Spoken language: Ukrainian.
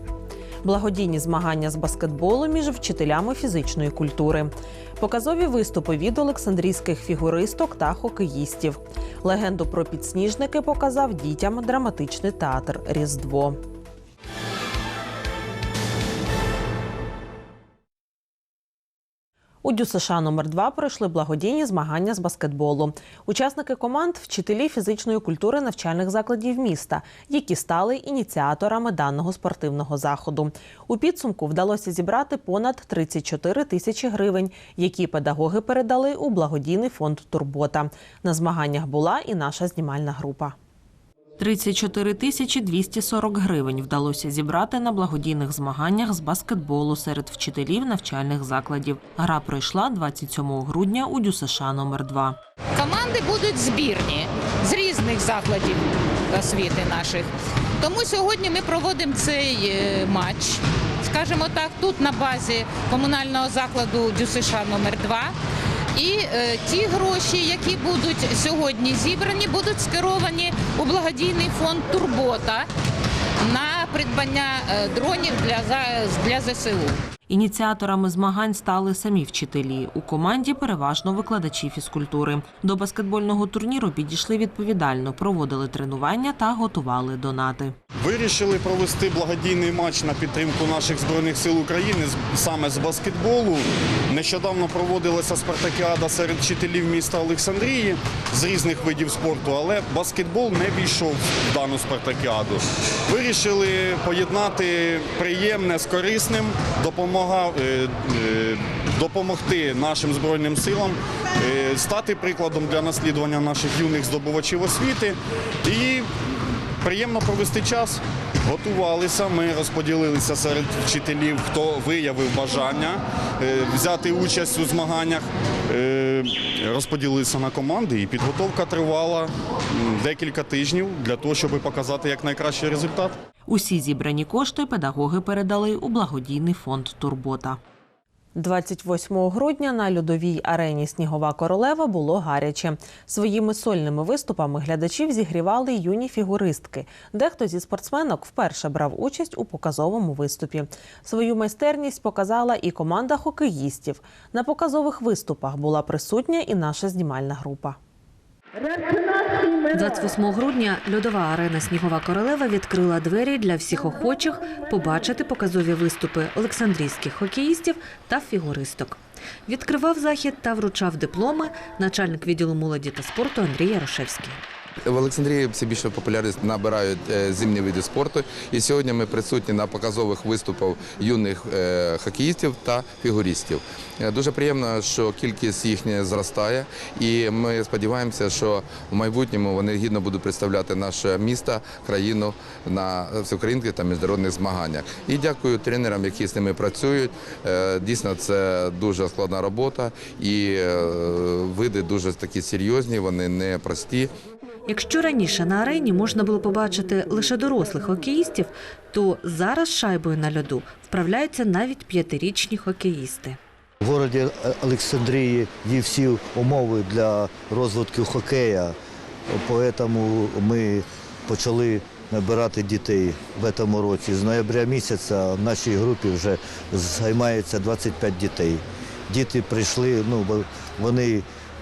Благодійні змагання з баскетболу між вчителями фізичної культури, показові виступи від олександрійських фігуристок та хокеїстів. Легенду про підсніжники показав дітям драматичний театр Різдво. У ДЮСШ номер 2 пройшли благодійні змагання з баскетболу. Учасники команд вчителі фізичної культури навчальних закладів міста, які стали ініціаторами даного спортивного заходу. У підсумку вдалося зібрати понад 34 тисячі гривень, які педагоги передали у благодійний фонд Турбота. На змаганнях була і наша знімальна група. 34 тисячі 240 гривень вдалося зібрати на благодійних змаганнях з баскетболу серед вчителів навчальних закладів. Гра пройшла 27 грудня у ДЮСШ номер 2 Команди будуть збірні з різних закладів освіти наших. Тому сьогодні ми проводимо цей е, матч, скажімо так, тут на базі комунального закладу ДЮСШ номер 2 І е, ті гроші, які будуть сьогодні зібрані, будуть скеровані у благодійний фонд Турбота на придбання е, дронів для, для ЗСУ. Ініціаторами змагань стали самі вчителі. У команді переважно викладачі фізкультури. До баскетбольного турніру підійшли відповідально, проводили тренування та готували донати. Вирішили провести благодійний матч на підтримку наших збройних сил України саме з баскетболу. Нещодавно проводилася спартакіада серед вчителів міста Олександрії з різних видів спорту, але баскетбол не війшов в дану спартакіаду. Вирішили поєднати приємне з корисним, допомагав, е, е, допомогти нашим збройним силам, е, стати прикладом для наслідування наших юних здобувачів освіти і Приємно провести час. Готувалися. Ми розподілилися серед вчителів, хто виявив бажання е, взяти участь у змаганнях. Е, Розподілилися на команди, і підготовка тривала декілька тижнів для того, щоб показати якнайкращий результат. Усі зібрані кошти педагоги передали у благодійний фонд Турбота. 28 грудня на льодовій арені Снігова королева було гаряче. Своїми сольними виступами глядачів зігрівали юні фігуристки. Дехто зі спортсменок вперше брав участь у показовому виступі. Свою майстерність показала і команда хокеїстів. На показових виступах була присутня і наша знімальна група. 28 грудня льодова арена Снігова королева відкрила двері для всіх охочих побачити показові виступи олександрійських хокеїстів та фігуристок. Відкривав захід та вручав дипломи начальник відділу молоді та спорту Андрій Ярошевський. В Олександрії все більше популярність набирають е, зимні види спорту. І сьогодні ми присутні на показових виступах юних е, хокеїстів та фігуристів. Е, Дуже приємно, що кількість їхня зростає, і ми сподіваємося, що в майбутньому вони гідно будуть представляти наше місто, країну на всеукраїнських та міжнародних змаганнях. І дякую тренерам, які з ними працюють. Дійсно, це дуже складна робота, і види дуже такі серйозні, вони не прості. Якщо раніше на арені можна було побачити лише дорослих хокеїстів, то зараз шайбою на льоду вправляються навіть п'ятирічні хокеїсти. В городі Олександрії є всі умови для розвитку хокея, тому ми почали набирати дітей в цьому році. З ноября місяця в нашій групі вже займається 25 дітей. Діти прийшли, ну, вони